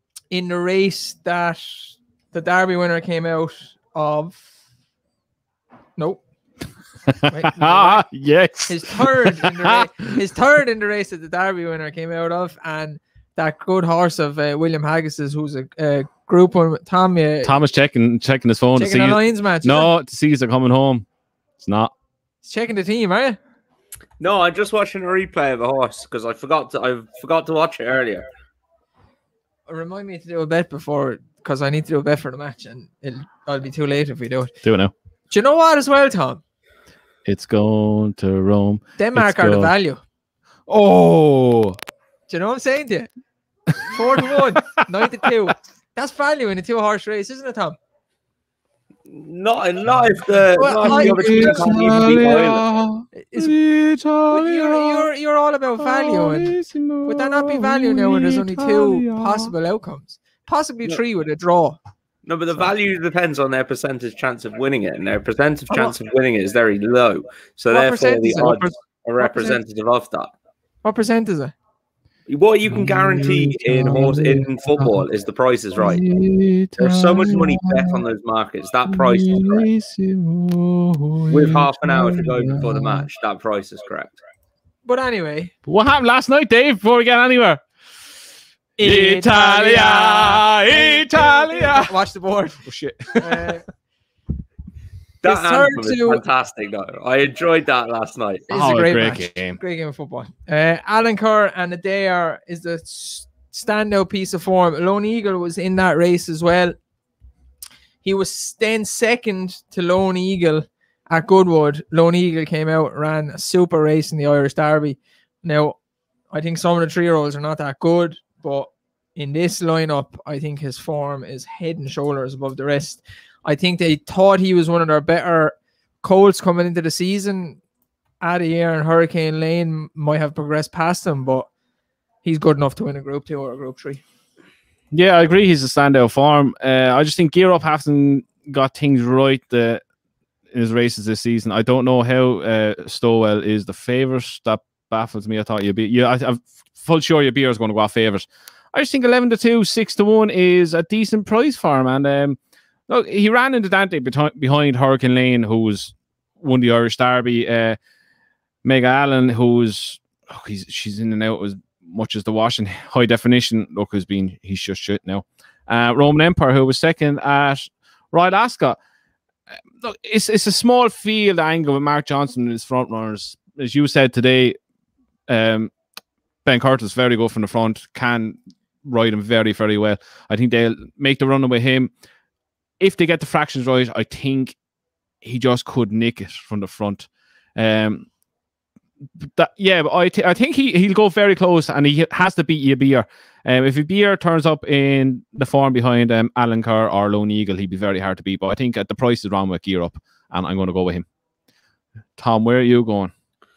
in the race that the Derby winner came out of. Nope. Wait, we go back. Ah, yes. his third in the race, his third in the race that the Derby winner came out of, and that good horse of uh, William Haggas's, who's a, a Group one. with Tom, yeah. Thomas checking checking his phone to see. the Lions match. no, to see if they're coming home. It's not. He's checking the team, are you? No, I'm just watching a replay of a horse because I forgot to I forgot to watch it earlier. Remind me to do a bet before, because I need to do a bet for the match, and it'll, I'll be too late if we do it. Do it now. Do you know what as well, Tom? It's going to Rome. Denmark Let's are the value. Oh, Do you know what I'm saying to you? Four to one, nine to two. That's value in a two horse race, isn't it, Tom? Not not if the, uh, Well, not if the other team can't even beat Ireland. You're, you're, you're all about value, and would that not be value now when there's only two possible outcomes? Possibly three with a draw. No, but the value depends on their percentage chance of winning it, and their percentage chance of winning it is very low. So What therefore, the is it? What odds are representative of that. What percent is it? What you can guarantee in horse in football is the price is right. There's so much money bet on those markets. That price is correct. With half an hour to go before the match, that price is correct. But anyway, What happened last night, Dave? Before we get anywhere, Italia, Italia. Watch the board. Oh shit! Uh, That It's hard anthem is to- fantastic, though. I enjoyed that last night. It's Oh, a great, great game. Great game of football. Uh, Alenquer and Adayar is the standout piece of form. Lone Eagle was in that race as well. He was then second to Lone Eagle at Goodwood. Lone Eagle came out, ran a super race in the Irish Derby. Now, I think some of the three year olds are not that good, but in this lineup, I think his form is head and shoulders above the rest. I think they thought he was one of their better Colts coming into the season. Addy and Hurricane Lane might have progressed past him, but he's good enough to win a group two or a group three. Yeah, I agree. He's a standout form. Uh, I just think Gear Up hasn't got things right the, in his races this season. I don't know how uh, Stowell is the favourite. That baffles me. I thought you'd be. Yeah, I, I'm full sure your beer is going to go off favourite. I just think 11 to 2, 6 to 1 is a decent price for him. And um, look, he ran into Dante behind, Hurricane Lane, who was won the Irish Derby. Uh, Megallan, who's oh, he's she's in and out as much as the washing high definition. Look, has been he's just shit now. Uh, Roman Empire, who was second at Royal Ascot. Look, it's it's a small field angle with Mark Johnston and his front runners. As you said today, um, Ben Curtis very good from the front, can ride him very very well. I think they'll make the run with him. If they get the fractions right, I think he just could nick it from the front. Um, that yeah, I, th- I think he he'll go very close, and he has to beat Yibir. Um, if Yibir turns up in the form behind um, Alenquer or Lone Eagle, he'd be very hard to beat. But I think at the price is wrong with Gear Up, and I'm going to go with him. Tom, where are you going?